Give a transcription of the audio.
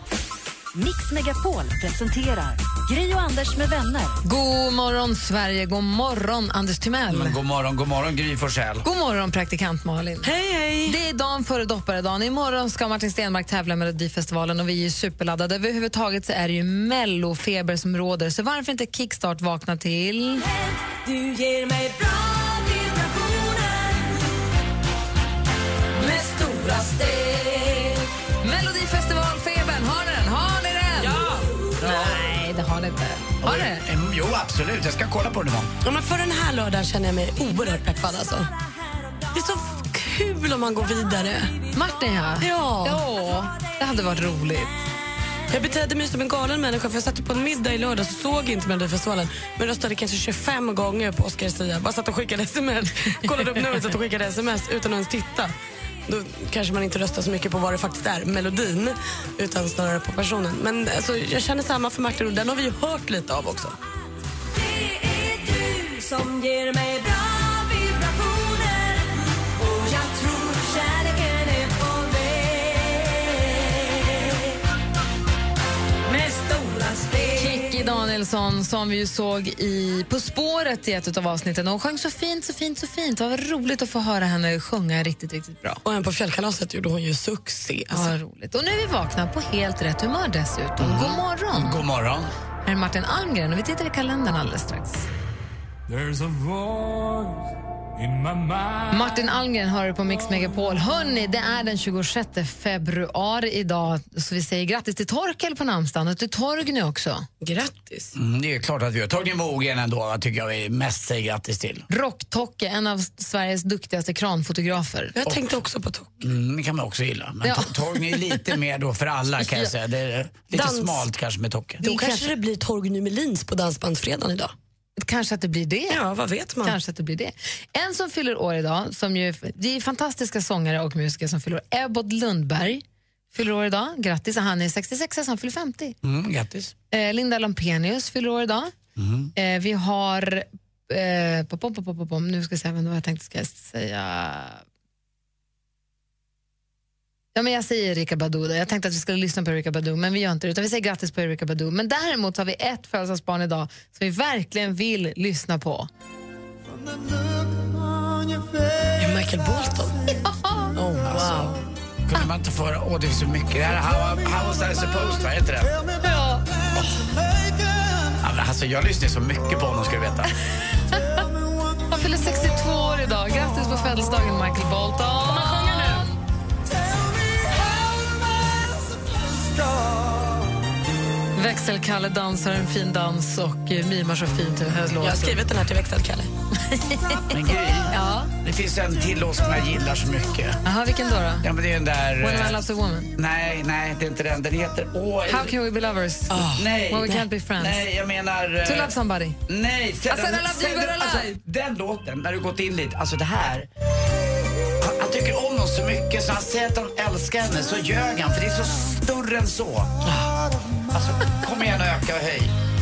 Mix Megapol presenterar Gry och Anders med vänner. God morgon, Sverige. God morgon, Anders Timell. Mm. Men god morgon, god morgon Gry Forssell. God morgon, praktikant Malin. Hej, hej. Det är dagen före dopparedagen. Imorgon ska Martin Stenmark tävla i Melodifestivalen och vi är ju superladdade. Överhuvudtaget så är det ju mellofeber som råder, så varför inte kickstart vakna till... Du ger mig bra vibrationer med stora steg. Melodifestivalfebern, har ni den? Har ni den? Ja! Nej, det har ni inte. Har ni? Mm, Jo, absolut. Jag ska kolla på det imorgon. Ja, men för den här lördagen känner jag mig oerhört peppad. Alltså. Det är så f- kul om man går vidare. Martin, ja. Ja. ja. Det hade varit roligt. Jag betedde mig som en galen människa för jag satt på en middag i lördags och såg inte Melodifestivalen men röstade kanske 25 gånger på Oscar Sia. Bara satt och skickade sms. Kollade upp numret satt och skickade sms utan att ens titta. Då kanske man inte röstar så mycket på vad det faktiskt är, melodin, utan snarare på personen. Men alltså, jag känner samma för Martin och den har vi ju hört lite av också. Det är du som ger mig bra vibrationer och jag tror kärleken är på väg med stora steg. Kikki Danielsson som vi ju såg i På spåret i ett av avsnitten. Och Hon sjöng så fint, så fint, så fint. Det var roligt att få höra henne sjunga riktigt, riktigt bra. Och även på fjällkalaset gjorde hon ju succé. Ja, Alltså. roligt. Och nu är vi vakna på helt rätt humör dessutom. God morgon! God morgon. Här är Martin Almgren och vi tittar i kalendern alldeles strax. There's a voice in my mind Martin Almgren hör du på Mix Megapol. Hörni, det är den 26 februari idag. Så vi säger grattis till Torkel på namnsdagen och till Torgny också. Grattis! Mm, det är klart att vi har tagit mogen ändå, vad tycker jag vi mest säger grattis till. Rocktocke, en av Sveriges duktigaste kranfotografer. Jag tänkte också på Tok. Mm, det kan man också gilla. Men Ja. ja. Torgny är lite mer då för alla kan jag säga. Det är lite Dans. smalt kanske med Tocke. Då kanske det blir Torgny Melins på Dansbandsfredagen idag. Kanske att det blir det. Ja, vad vet man? Kanske att det blir det. En som fyller år idag, som ju, det är fantastiska sångare och musiker som fyller år. Ebbot Lundberg fyller år idag. Grattis, han är 66 så han fyller 50. Mm, grattis. Eh, Linda Lampenius fyller år idag. Eh, vi har... Eh, pop, pop, pop, pop, pop. Nu ska jag säga vem det var jag tänkte ska jag säga. Ja, men jag säger Erika Badu. då. Jag tänkte att vi skulle lyssna på Erika Badu, men vi gör inte det. Utan vi säger grattis på Erika Badu. Men däremot har vi ett födelsedagsbarn idag som vi verkligen vill lyssna på. Michael Bolton. Oh, wow. Kunde man inte få höra, åh det är så mycket. Det här är How, how was I supposed, vad heter det? Ja. Ja, men Alltså jag lyssnar så mycket på honom ska du veta. Han fyller 62 år idag. Grattis på födelsedagen, Michael Bolton. Får man sjunga nu? Växelkalle dansar en fin dans och eh, mimar så fint till den här Jag har låten. skrivit den här till växelkalle. Men Gry, det finns en till låt som jag gillar så mycket. Aha, vilken då? då? Ja men det är den där... When a eh, man loves a woman. Nej, nej det är inte den. Den heter... Åh, How can we be lovers? Ah. nej. When we can't be friends. Nej, jag menar... eh, To love somebody. Nej, sen, Alltså, I love you, you're alive. den låten, när du gått in dit, alltså det här. Han, han tycker om hon så mycket så han säger att han älskar henne, så ljög han för det är så större än så. Alltså, kom igen och öka och höj.